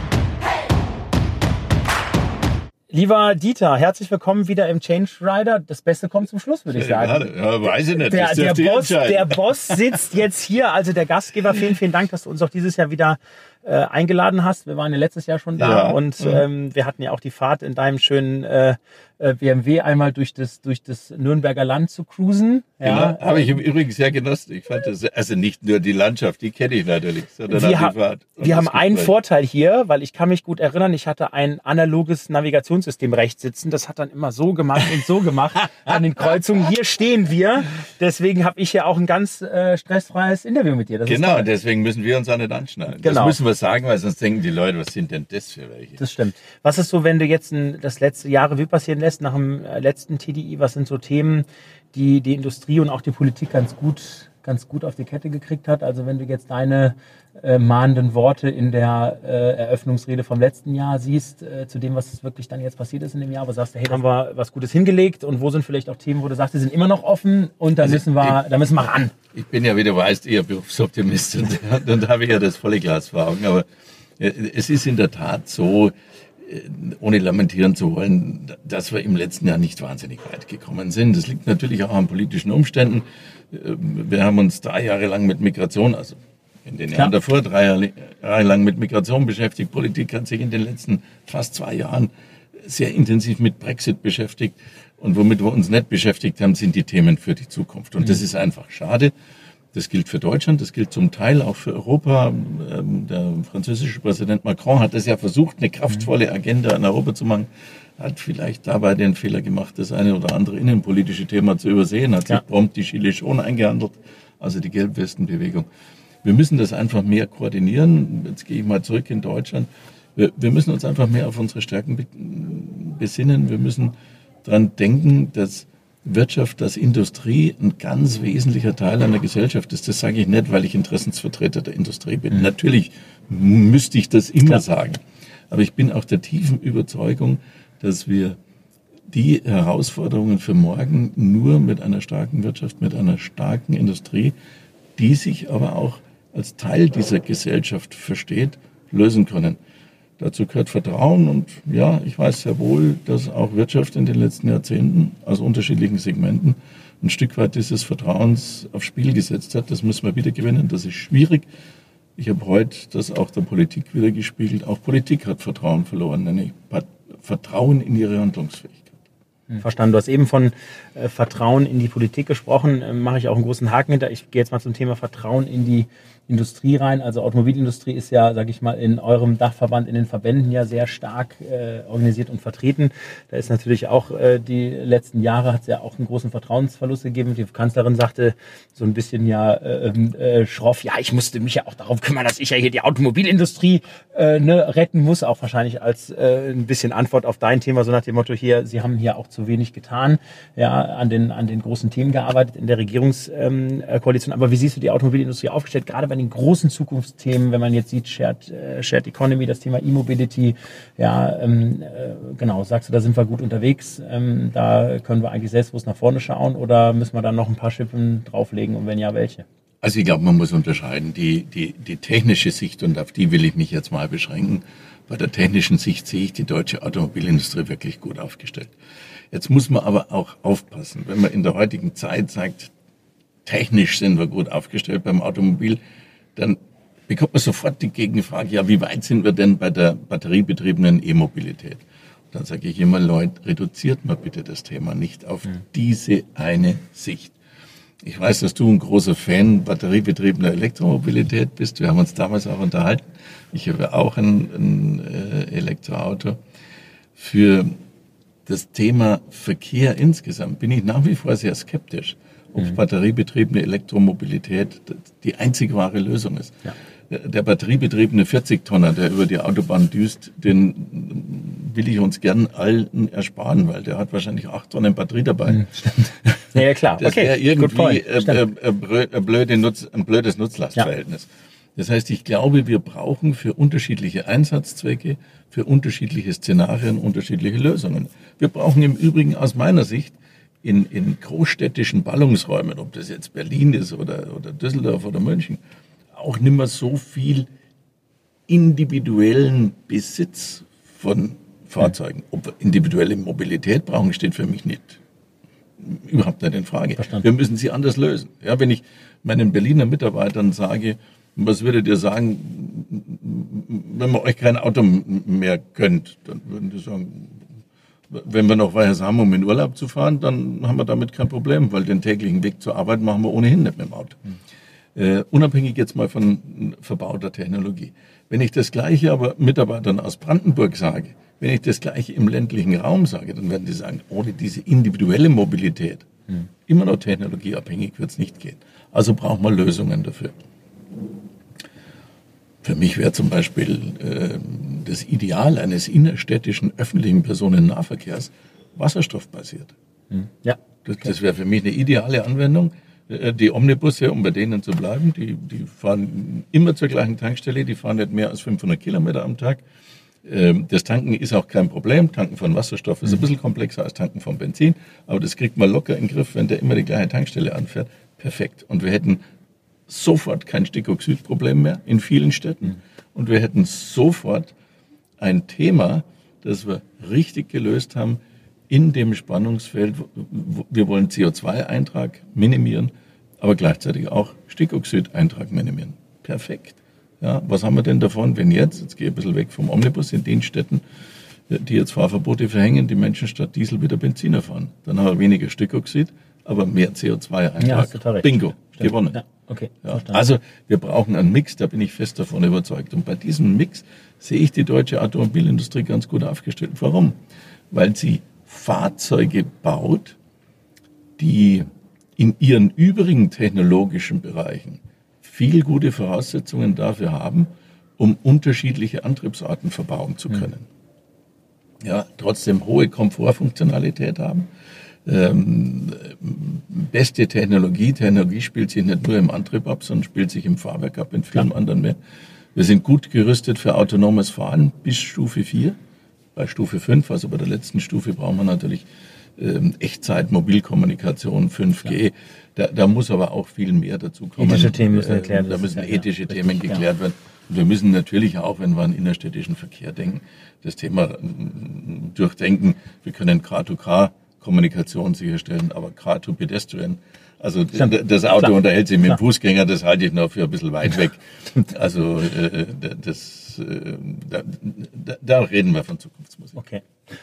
Lieber Dieter, herzlich willkommen wieder im Change Rider. Das Beste kommt zum Schluss, würde ich sagen. Gerade. Ja, weiß ich nicht. Der, der, Boss, der Boss sitzt jetzt hier, also der Gastgeber. Vielen, vielen Dank, dass du uns auch dieses Jahr wieder äh, eingeladen hast. Wir waren ja letztes Jahr schon da Ja. und ähm, wir hatten ja auch die Fahrt in deinem schönen äh, äh, BMW einmal durch das, durch das Nürnberger Land zu cruisen. Ja, Genau, habe ich im Übrigen sehr genossen. Ich fand das, also nicht nur die Landschaft, die kenne ich natürlich, sondern wir, die ha Fahrt. wir haben einen Gespräch. Vorteil hier, weil ich kann mich gut erinnern, ich hatte ein analoges Navigationssystem rechts sitzen. Das hat dann immer so gemacht und so gemacht an den Kreuzungen. Hier stehen wir. Deswegen habe ich ja auch ein ganz äh, stressfreies Interview mit dir. Das Genau, deswegen müssen wir uns auch nicht anschneiden. Genau. Das müssen wir sagen, weil sonst denken die Leute, was sind denn das für welche? Das stimmt. Was ist so, wenn du jetzt ein, das letzte Jahr Revue passieren lässt, nach dem äh, letzten TDI, was sind so Themen, die die Industrie und auch die Politik ganz gut, ganz gut auf die Kette gekriegt hat? Also wenn du jetzt deine äh, mahnenden Worte in der äh, Eröffnungsrede vom letzten Jahr siehst, äh, zu dem, was wirklich dann jetzt passiert ist in dem Jahr, wo sagst du, hey, da haben wir was Gutes hingelegt und wo sind vielleicht auch Themen, wo du sagst, die sind immer noch offen und da Also müssen wir, da müssen wir ran. Ich bin ja, wie du weißt, eher Berufsoptimist und dann habe ich ja das volle Glas vor Augen. Aber äh, es ist in der Tat so, äh, ohne lamentieren zu wollen, dass wir im letzten Jahr nicht wahnsinnig weit gekommen sind. Das liegt natürlich auch an politischen Umständen. Äh, Wir haben uns drei Jahre lang mit Migration, also in den Jahren davor drei Jahre Jahre lang mit Migration beschäftigt. Politik hat sich in den letzten fast zwei Jahren sehr intensiv mit Brexit beschäftigt. Und womit wir uns nicht beschäftigt haben, sind die Themen für die Zukunft. Und das ist einfach schade. Das gilt für Deutschland, das gilt zum Teil auch für Europa. Ähm, Der französische Präsident Macron hat es ja versucht, eine kraftvolle Agenda in Europa zu machen, hat vielleicht dabei den Fehler gemacht, das eine oder andere innenpolitische Thema zu übersehen, hat sich Ja. prompt die Gilets schon eingehandelt, also die Gelbwestenbewegung. Wir müssen das einfach mehr koordinieren. Jetzt gehe ich mal zurück in Deutschland. Wir, wir müssen uns einfach mehr auf unsere Stärken be besinnen. Wir müssen daran denken, dass Wirtschaft, dass Industrie ein ganz wesentlicher Teil einer Gesellschaft ist. Das sage ich nicht, weil ich Interessensvertreter der Industrie bin. Natürlich müsste ich das immer sagen. Aber ich bin auch der tiefen Überzeugung, dass wir die Herausforderungen für morgen nur mit einer starken Wirtschaft, mit einer starken Industrie, die sich aber auch als Teil dieser Gesellschaft versteht, lösen können. Dazu gehört Vertrauen und ja, ich weiß sehr wohl, dass auch Wirtschaft in den letzten Jahrzehnten aus unterschiedlichen Segmenten ein Stück weit dieses Vertrauens aufs Spiel gesetzt hat. Das müssen wir wieder gewinnen. Das ist schwierig. Ich habe heute das auch der Politik wieder gespiegelt. Auch Politik hat Vertrauen verloren, nämlich Vertrauen in ihre Handlungsfähigkeit. Verstanden. Du hast eben von äh, Vertrauen in die Politik gesprochen. Ähm, Mache ich auch einen großen Haken hinter. Ich gehe jetzt mal zum Thema Vertrauen in die Industrie rein. Also Automobilindustrie ist ja, sage ich mal, in eurem Dachverband, in den Verbänden ja sehr stark äh, organisiert und vertreten. Da ist natürlich auch äh, die letzten Jahre hat es ja auch einen großen Vertrauensverlust gegeben. Die Kanzlerin sagte so ein bisschen ja äh, äh, schroff, ja, ich musste mich ja auch darum kümmern, dass ich ja hier die Automobilindustrie äh, ne, retten muss. Auch wahrscheinlich als äh, ein bisschen Antwort auf dein Thema, so nach dem Motto hier, Sie haben hier auch zu wenig getan, ja, an den, an den großen Themen gearbeitet in der Regierungskoalition. Ähm, äh. Aber wie siehst du die Automobilindustrie aufgestellt, gerade bei den großen Zukunftsthemen, wenn man jetzt sieht, Shared, äh, Shared Economy, das Thema E-Mobility, ja, ähm, äh, genau, sagst du, da sind wir gut unterwegs, ähm, da können wir eigentlich selbstbewusst nach vorne schauen oder müssen wir dann noch ein paar Schippen drauflegen und wenn ja, welche? Also ich glaube, man muss unterscheiden. Die, die, die technische Sicht, und auf die will ich mich jetzt mal beschränken, bei der technischen Sicht sehe ich die deutsche Automobilindustrie wirklich gut aufgestellt. Jetzt muss man aber auch aufpassen, wenn man in der heutigen Zeit sagt, technisch sind wir gut aufgestellt beim Automobil, dann bekommt man sofort die Gegenfrage, ja, wie weit sind wir denn bei der batteriebetriebenen E-Mobilität? Dann sage ich immer, Leute, reduziert mal bitte das Thema nicht auf diese eine Sicht. Ich weiß, dass du ein großer Fan batteriebetriebener Elektromobilität bist. Wir haben uns damals auch unterhalten. Ich habe auch ein, ein äh, Elektroauto. Für das Thema Verkehr insgesamt bin ich nach wie vor sehr skeptisch, ob batteriebetriebene Elektromobilität die einzig wahre Lösung ist. Ja. Der- Der batteriebetriebene 40-Tonner, der über die Autobahn düst, den will ich uns gern allen ersparen, weil der hat wahrscheinlich acht Tonnen Batterie dabei. Ja, ja klar. Das wäre okay, good irgendwie point. äh, Stimmt. äh, äh, brö- äh, blöde Nutz, ein blödes Nutzlastverhältnis. Das heißt, ich glaube, wir brauchen für unterschiedliche Einsatzzwecke, für unterschiedliche Szenarien unterschiedliche Lösungen. Wir brauchen im Übrigen aus meiner Sicht in, in großstädtischen Ballungsräumen, ob das jetzt Berlin ist oder, oder Düsseldorf oder München, auch nicht mehr so viel individuellen Besitz von Fahrzeugen. Ob wir individuelle Mobilität brauchen, steht für mich nicht überhaupt nicht in Frage. Verstanden. Wir müssen sie anders lösen. Ja, wenn ich meinen Berliner Mitarbeitern sage, was würdet ihr sagen, wenn man euch kein Auto mehr gönnt, dann würden die sagen, wenn wir noch Weihers haben, um in Urlaub zu fahren, dann haben wir damit kein Problem, weil den täglichen Weg zur Arbeit machen wir ohnehin nicht mit dem Auto. Mhm. Äh, unabhängig jetzt mal von verbauter Technologie. Wenn ich das Gleiche aber Mitarbeitern aus Brandenburg sage, wenn ich das Gleiche im ländlichen Raum sage, dann werden die sagen, ohne diese individuelle Mobilität, mhm. immer noch technologieabhängig wird es nicht gehen. Also braucht man Lösungen dafür. Für mich wäre zum Beispiel äh, das Ideal eines innerstädtischen öffentlichen Personennahverkehrs wasserstoffbasiert. Hm. Ja. Das, das wäre für mich eine ideale Anwendung. Äh, die Omnibusse, um bei denen zu bleiben, die, die fahren immer zur gleichen Tankstelle, die fahren nicht mehr als 500 Kilometer am Tag. Ähm, das Tanken ist auch kein Problem. Tanken von Wasserstoff ist ein hm. bisschen komplexer als Tanken von Benzin, aber das kriegt man locker in den Griff, wenn der immer die gleiche Tankstelle anfährt. Perfekt. Und wir hätten sofort kein Stickoxidproblem mehr in vielen Städten. Und wir hätten sofort ein Thema, das wir richtig gelöst haben in dem Spannungsfeld. Wir wollen CO2-Eintrag minimieren, aber gleichzeitig auch Stickoxid-Eintrag minimieren. Perfekt. Ja, was haben wir denn davon, wenn jetzt, jetzt gehe ich ein bisschen weg vom Omnibus, in den Städten, die jetzt Fahrverbote verhängen, die Menschen statt Diesel wieder Benziner fahren. Dann haben wir weniger Stickoxid, aber mehr CO2-Eintrag. Ja, Bingo, gewonnen. Ja. Okay. Ja, also wir brauchen einen Mix, da bin ich fest davon überzeugt. Und bei diesem Mix sehe ich die deutsche Automobilindustrie ganz gut aufgestellt. Warum? Weil sie Fahrzeuge baut, die in ihren übrigen technologischen Bereichen viel gute Voraussetzungen dafür haben, um unterschiedliche Antriebsarten verbauen zu hm. können. Ja, trotzdem hohe Komfortfunktionalität haben, ähm, beste Technologie. Technologie spielt sich nicht nur im Antrieb ab, sondern spielt sich im Fahrwerk ab, in vielen ja. anderen mehr. Wir sind gut gerüstet für autonomes Fahren bis Stufe 4. Bei Stufe 5, also bei der letzten Stufe, brauchen wir natürlich ähm, Echtzeit, Mobilkommunikation, 5G. Ja. Da, da muss aber auch viel mehr dazu kommen. Ethische Themen müssen erklärt werden. Da müssen ethische ja, Themen richtig, geklärt werden. Und wir müssen natürlich auch, wenn wir an innerstädtischen Verkehr denken, das Thema äh, durchdenken. Wir können K2K Kommunikation sicherstellen, aber gerade to pedestrian. Also das Auto Klar. unterhält sich mit dem Fußgänger, das halte ich noch für ein bisschen weit weg. Also äh, das, äh, da, da, reden wir von Zukunftsmusik. Okay.